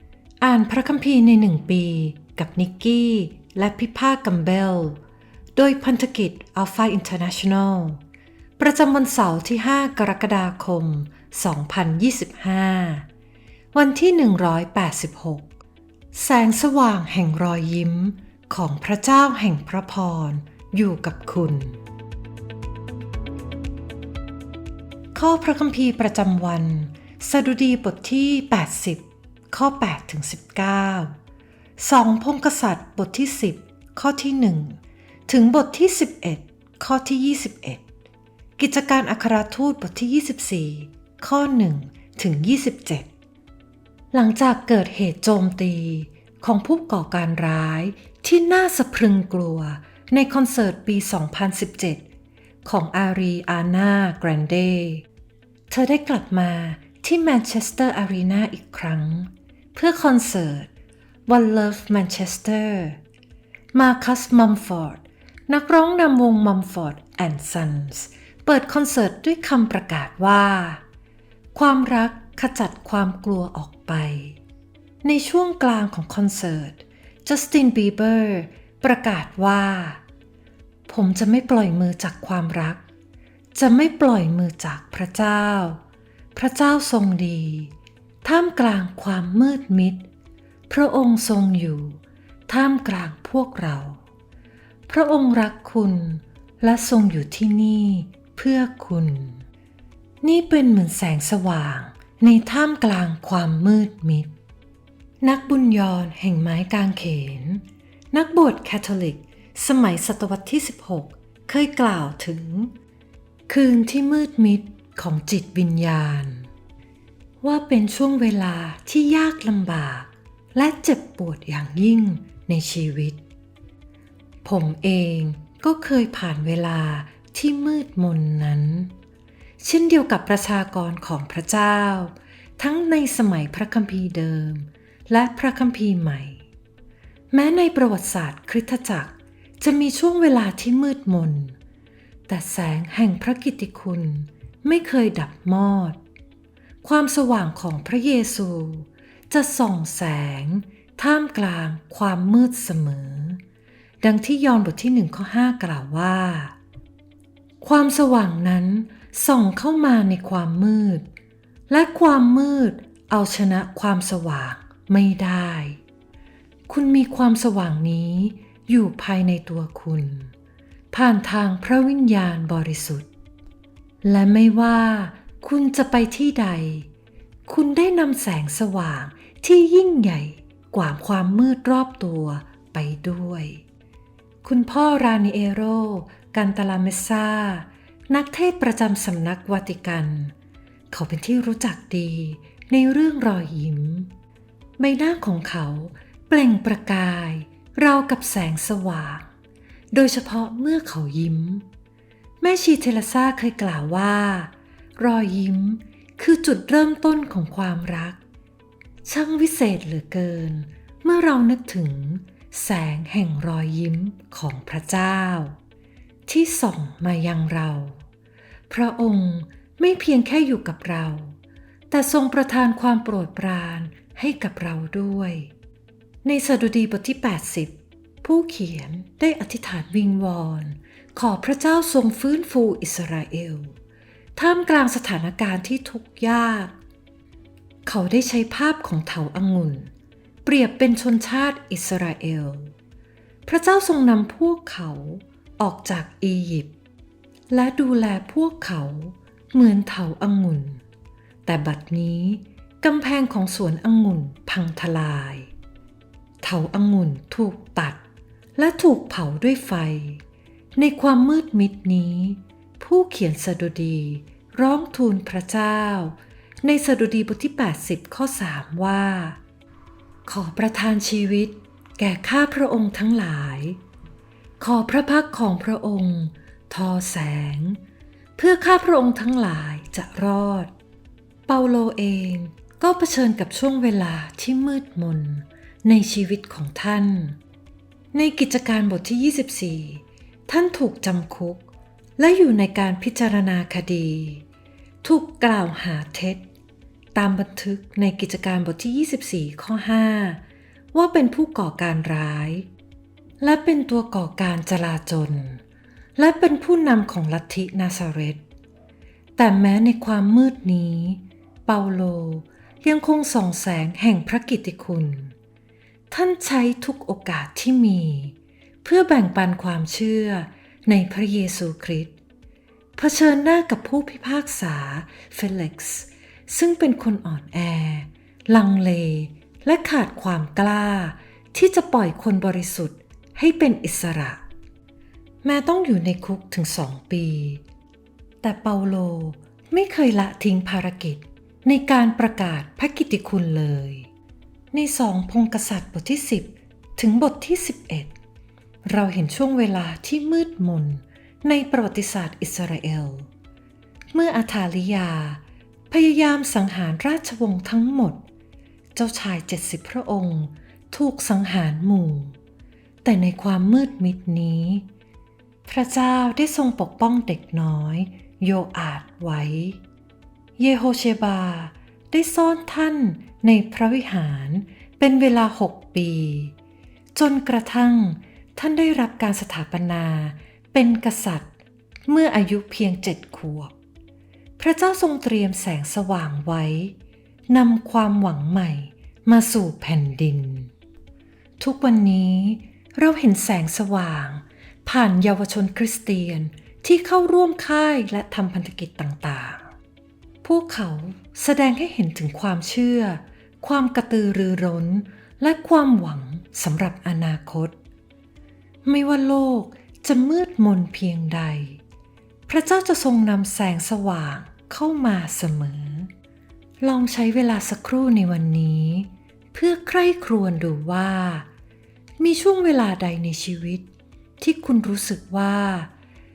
อ่านพระคัมภีร์ในหนึ่งปี กับนิกกี้ และพิภากัมเบล โดยพันธกิจ Alpha International ประจำวันเสาร์ที่ 5 กรกฎาคม 2025 วันที่ 186 แสงสว่างแห่งรอยยิ้มของพระเจ้าแห่งพระพรอยู่กับคุณ ข้อพระคัมภีร์ประจำวัน สดุดีบทที่ 80 ข้อ 8 ถึง 19สองพงกษัตริย์บทที่ 10 ข้อที่ 1 ถึงบทที่ 11 ข้อที่ 21 กิจการอัครทูตบทที่ 24 ข้อ 1 ถึง 27 หลังจากเกิดเหตุโจมตีของผู้ก่อการร้ายที่น่าสะพรึงกลัวในคอนเสิร์ตปี 2017 ของอารีอานาแกรนเด เธอได้กลับมาที่แมนเชสเตอร์อารีนาอีกครั้ง เพื่อคอนเสิร์ต One Love Manchester มาคัสมัมฟอร์ดนักร้องนำวงมัมฟอร์ดแอนด์ซันส์เปิดคอนเสิร์ตด้วยคำประกาศว่า ความรักขจัดความกลัวออกไป ในช่วงกลางของคอนเสิร์ตจัสตินบีเบอร์ประกาศว่า ผมจะไม่ปล่อยมือจากความรัก จะไม่ปล่อยมือจากพระเจ้า พระเจ้าทรงดี ท่ามกลางความมืดมิด พระองค์ทรงอยู่ ท่ามกลางพวกเรา พระองค์รักคุณและทรงอยู่ที่นี่เพื่อคุณ นี่เป็นเหมือนแสงสว่างในท่ามกลางความมืดมิด นักบุญยอนแห่งไม้กางเขน นักบวชแคทอลิก สมัยศตวรรษที่ 16 เคยกล่าวถึง คืนที่มืดมิดของจิตวิญญาณ ว่าเป็นช่วงเวลาที่ยากลำบาก และเจ็บปวดอย่างยิ่งในชีวิต ผมเองก็เคยผ่านเวลาที่มืดมนนั้น เช่นเดียวกับประชากรของพระเจ้า ทั้งในสมัยพระคัมภีร์เดิม และพระคัมภีร์ใหม่ แม้ในประวัติศาสตร์คริสตจักรจะมีช่วงเวลาที่มืดมน แต่แสงแห่งพระกิตติคุณไม่เคยดับมอด ความสว่างของพระเยซู จะส่องแสง ท่ามกลางความมืดเสมอ ดังที่ยอห์นบทที่หนึ่งข้อห้ากล่าวว่า ความสว่างนั้นส่องเข้ามาในความมืด และความมืดเอาชนะความสว่างไม่ได้ คุณมีความสว่างนี้อยู่ภายในตัวคุณ ผ่านทางพระวิญญาณบริสุทธิ์ และไม่ว่าคุณจะไปที่ใด คุณได้นำแสงสว่างที่ยิ่งใหญ่กว่าความมืดรอบตัวไปด้วย คุณพ่อรานิเอโร กันตาลาเมซานักเทศประจำสำนักวาติกัน เขาเป็นที่รู้จักดีในเรื่องรอยยิ้ม ใบหน้าของเขาเปล่งประกายราวกับแสงสว่าง โดยเฉพาะเมื่อเขายิ้ม แม่ชีเทเลซาเคยกล่าวว่า รอยยิ้มคือจุดเริ่มต้นของความรัก ช่างวิเศษเหลือเกิน เมื่อเรานึกถึงแสงแห่งรอยยิ้มของพระเจ้า ที่ส่องมายังเรา พระองค์ไม่เพียงแค่อยู่กับเรา แต่ทรงประทานความโปรดปรานให้กับเราด้วย ในสดุดีบทที่ 80 ผู้เขียนได้อธิษฐานวิงวอน ขอพระเจ้าทรงฟื้นฟูอิสราเอล ท่ามกลางสถานการณ์ที่ทุกข์ยาก เขาได้ใช้ภาพของเถาอังุ่น เปรียบเป็นชนชาติอิสราเอล พระเจ้าทรงนำพวกเขาออกจากอียิปต์และดูแลพวกเขาเหมือนเถาอังุ่น แต่บัดนี้กำแพงของสวนองุ่นพังทลาย เถาองุ่นถูกตัด และถูกเผาด้วยไฟ ในความมืดมิดนี้ ผู้เขียนสดุดีร้องทูลพระเจ้า ในสดุดีบทที่ 80 ข้อ 3 ว่า ขอประทานชีวิตแก่ข้าพระองค์ทั้งหลาย ขอพระพักของพระองค์ทอแสง เพื่อข้าพระองค์ทั้งหลายจะรอด เปาโลเองก็เผชิญกับช่วงเวลาที่มืดมนในชีวิตของท่าน ในกิจการบทที่ 24 ท่านถูกจำคุก และอยู่ในการพิจารณาคดี ถูกกล่าวหาเท็จ ตามบันทึกในกิจการบทที่ 24 ข้อ 5 ว่าเป็นผู้ก่อการร้าย และเป็นตัวก่อการจลาจล และเป็นผู้นำของลัทธินาซาเรตแต่แม้ในความมืดนี้ เปาโลยังคงส่องแสงแห่งพระกิตติคุณ ท่านใช้ทุกโอกาสที่มี เพื่อแบ่งปันความเชื่อในพระเยซูคริสต์เผชิญหน้ากับผู้พิพากษาเฟลิกซ์ซึ่งเป็นคนอ่อนแอ ลังเล และขาดความกล้า ที่จะปล่อยคนบริสุทธิ์ให้เป็นอิสระ แม้ต้องอยู่ในคุกถึงสองปี แต่เปาโลไม่เคยละทิ้งภารกิจในการประกาศพระกิตติคุณเลย ในสองพงกษัตริย์บทที่ 10 ถึงบทที่ 11 เราเห็นช่วงเวลาที่มืดมนในประวัติศาสตร์อิสราเอล เมื่ออาธาลิยา พยายามสังหารราชวงศ์ทั้งหมด เจ้าชาย 70 พระองค์ถูกสังหารหมู่ แต่ในความมืดมิดนี้ พระเจ้าได้ทรงปกป้องเด็กน้อย โยอาดไว้ เยโฮเชบา ได้ซ่อนท่านในพระวิหารเป็นเวลาหกปี จนกระทั่งท่านได้รับการสถาปนาเป็นกษัตริย์เมื่ออายุเพียงเจ็ดขวบ พระเจ้าทรงเตรียมแสงสว่างไว้นำความหวังใหม่มาสู่แผ่นดิน ทุกวันนี้เราเห็นแสงสว่าง ผ่านเยาวชนคริสเตียนที่เข้าร่วมค่ายและทำพันธกิจต่างๆ พวกเขา แสดงให้เห็นถึงความเชื่อ ความกระตือรือร้น และความหวังสำหรับอนาคต ไม่ว่าโลกจะมืดมนเพียงใด พระเจ้าจะทรงนำแสงสว่างเข้ามาเสมอ ลองใช้เวลาสักครู่ในวันนี้ เพื่อใคร่ครวญดูว่า มีช่วงเวลาใดในชีวิต ที่คุณรู้สึกว่า